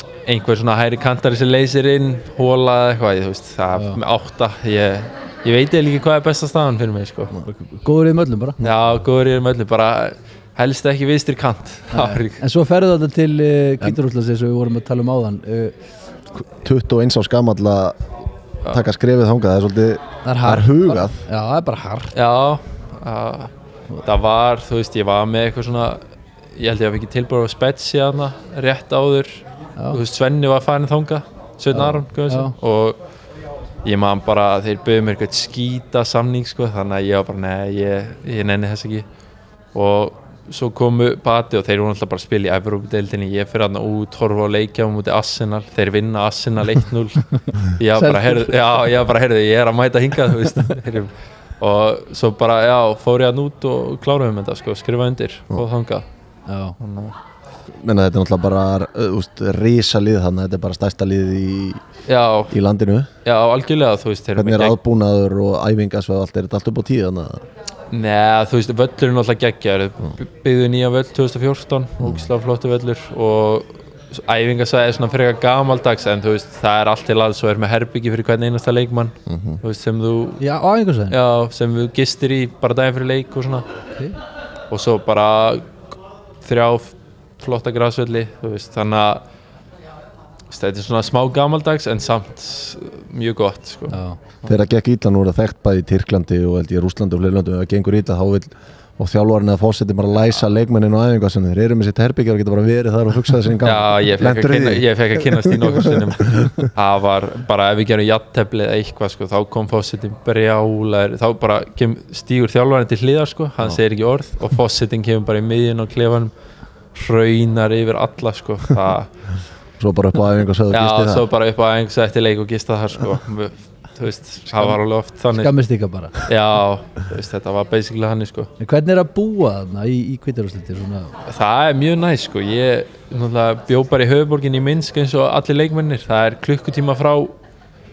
einhver svona hæri kantari sem leysir inn, hóla eða eitthvað, þú veist, það með átta, ég, ég veit eða ekki hvað er besta staðan fyrir mig, sko. Góður í möllum bara Já, góður ég er með öllu, bara helst ekki vinstri kant. Ekki- En svo ferðu þetta til uh, Kvítarúslas eins og við vorum að tala um áðan uh, 21 á skamall að taka skrefið þangað það er svolítið Það er það er hugað Já, það er bara hart Já, uh, það var, þú veist, ég var með eitthvað svona, ég held ég að við ekki tilbúið á spetsi aðna, rétt áður. Þú veist, Svenni var farin þanga, Sveinn Já, Aron, og ég man bara, þeir bauði mér eitthvað skýta samning, sko, þannig að ég var bara, nei, ég, ég nenni þess ekki, og svo komu Bati og þeir voru alltaf bara að spila í Evrópadeildinni, ég fyrir aðna út, horfa á leikja á múti Arsenal, þeir vinna Arsenal 1-0 ég var bara, heyrðu, já, ég er að mæta hingað, þú veist. Heyrðu. og svo bara, já, fór ég að nút og kláraðum þetta, sko, skrifa undir og þangað. Já, menna þetta er náttúrulega bara úst, risa lið þannig að þetta er bara stærsta lið í, Já, í landinu. Já, algjörlega, þú veist hvernig er aðbúnaður og æfingas og allt er þetta allt upp á að Nei, þú veist, völlurinn alltaf geggjaður. Byggðu nýja völl 2014 og slá flottu völlur og æfingasæði er svona frekar gamaldags en þú veist, það er allt til alls og er með herbyggi fyrir hvern einasta leikmann. Þú veist, sem þú já á einhversveginn já, sem þú gistir í bara daginn fyrir leik og svona. Okay. og svo bara þrjá flotta græsvelli þú veist, þannig að þetta er svona smá gamaldags en samt mjög gott sko. Já, þegar það gekk illa nú er það þekkt bæði í Tyrklandi og held ég Rúslandi og fleiri löndum ef það gengur illa þá vil og þjálfarinn eða fósetti bara að læsa leikmennin og æfinga sem þeir eru með sitt herbyggjar og geta bara verið þar og hugsaði sér í gang. Já, ég fekk, í kynna, ég fekk að kynast í nokkur sinnum. Það var bara ef við gerum jattefli eða eitthvað sko, þá kom fósittin brjálar þá bara kem, stígur þjálfarinn til hliðar sko, hann segir ekki orð og fósittin kemur bara í miðjun og klefanum hraunar yfir alla sko. Það, svo bara upp á æfinga og sögðu Já, gisti svo það. bara upp á einhvers eftir leik og gista þar sko. Þú veist, það var alveg oft þannig. skammist ykkar bara. Já, veist, þetta var basically hann sko. En hvernig er að búa þarna í, í svona Það er mjög næst sko, ég náttúrulega bjó bara í höfuborgin í Minsk eins og allir leikmennir, það er klukkutíma frá